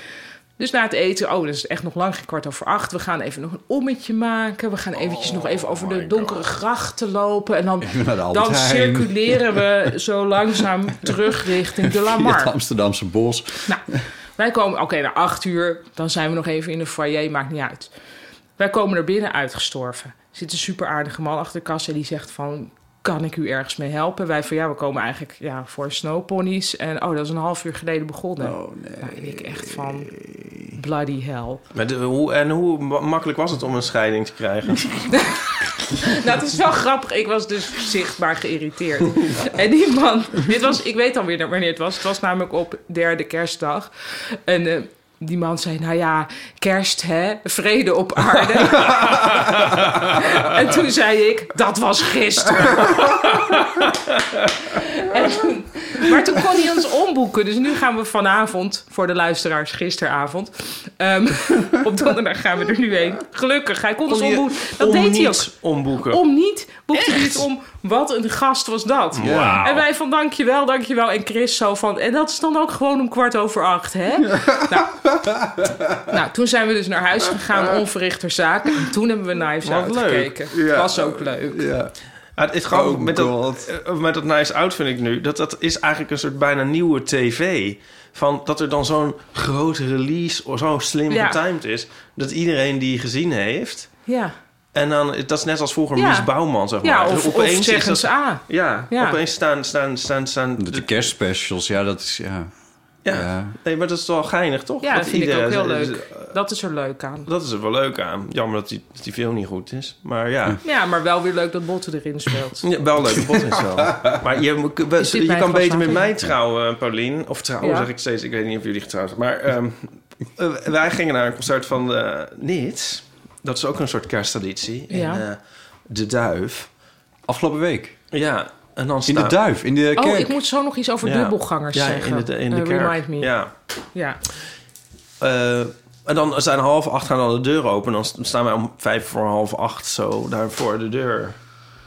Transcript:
Dus na het eten, oh, dat is echt nog lang geen kwart over acht. We gaan even nog een ommetje maken. We gaan eventjes nog even over Oh de donkere grachten lopen. En dan, naar de Albert dan Heijn. circuleren we zo langzaam terug richting de het Lamar. Amsterdamse bos. Nou, wij komen, oké, na acht uur, dan zijn we nog even in de foyer, maakt niet uit. Wij komen er binnen uitgestorven. Er zit een super aardige man achter de kassa die zegt van... kan ik u ergens mee helpen? Wij van, ja, we komen eigenlijk ja, voor snowponies. En oh, dat is een half uur geleden begonnen. Oh nee. en ik echt van, bloody hell. Maar de- hoe, en hoe ma- makkelijk was het om een scheiding te krijgen? Nou, het is wel grappig. Ik was dus zichtbaar geïrriteerd. En die man, dit was, ik weet alweer wanneer het was. Het was namelijk op derde kerstdag. En eh, die man zei, nou ja, kerst hè, vrede op aarde. en toen zei ik, dat was gisteren. en, Maar toen kon hij ons omboeken. Dus nu gaan we vanavond, voor de luisteraars gisteravond, ehm, op donderdag gaan we er nu heen. Gelukkig, hij kon ons Kon je omboeken. Dat om deed hij ook. niet omboeken. Om niet boekte hij het om. Wat een gast was dat. Wauw. En wij van dankjewel, dankjewel. En Chris zo van... En dat is dan ook gewoon om kwart over acht, hè? Nou, nou, toen zijn we dus naar huis gegaan, onverrichter zaken. En toen hebben we Knives Wat Out leuk. gekeken. Ja. Was ook leuk. Ja. Ah, het is grappig, Oh met, dat, God. eh, met dat Nice Out vind ik nu... dat dat is eigenlijk een soort bijna nieuwe tv. Van dat er dan zo'n grote release... of zo slim Ja. getimed is... dat iedereen die gezien heeft... Ja, en dan, dat is net als vroeger Ja. Mies Bouwman, zeg maar. ja Dus of, of opeens is zeggen dat- ze ah, A. Ja, Ja. opeens staan... staan, staan, staan De, de kerstspecials, ja, dat is... Ja. ja. Ja. Nee, maar dat is wel geinig, toch? Ja, dat vind ik ook heel iedereen- leuk. Dat is er leuk aan. Dat is er wel leuk aan. Jammer dat die, dat die film niet goed is. Maar ja, Ja, maar wel weer leuk dat Botten erin speelt. ja wel leuk. Bot is wel. Maar je, moet- we- Is dit je mijn kan glas beter met water? mij trouwen, eh, Paulien. Of trouwen Ja. zeg ik steeds. Ik weet niet of jullie getrouwd zijn. Maar ehm, eh, wij gingen naar een concert van de Nits. Dat is ook een soort kersttraditie. Ja. En, eh, de Duif. Afgelopen week. Ja, en dan In de staan- duif, in de kerk. Oh, ik moet zo nog iets over Ja. dubbelgangers ja, zeggen. in de, in de Eh, kerk. Remind me. Ja. Ja. Eh, en dan zijn half acht gaan dan de deur open. En dan staan wij om vijf voor half acht zo daar voor de deur.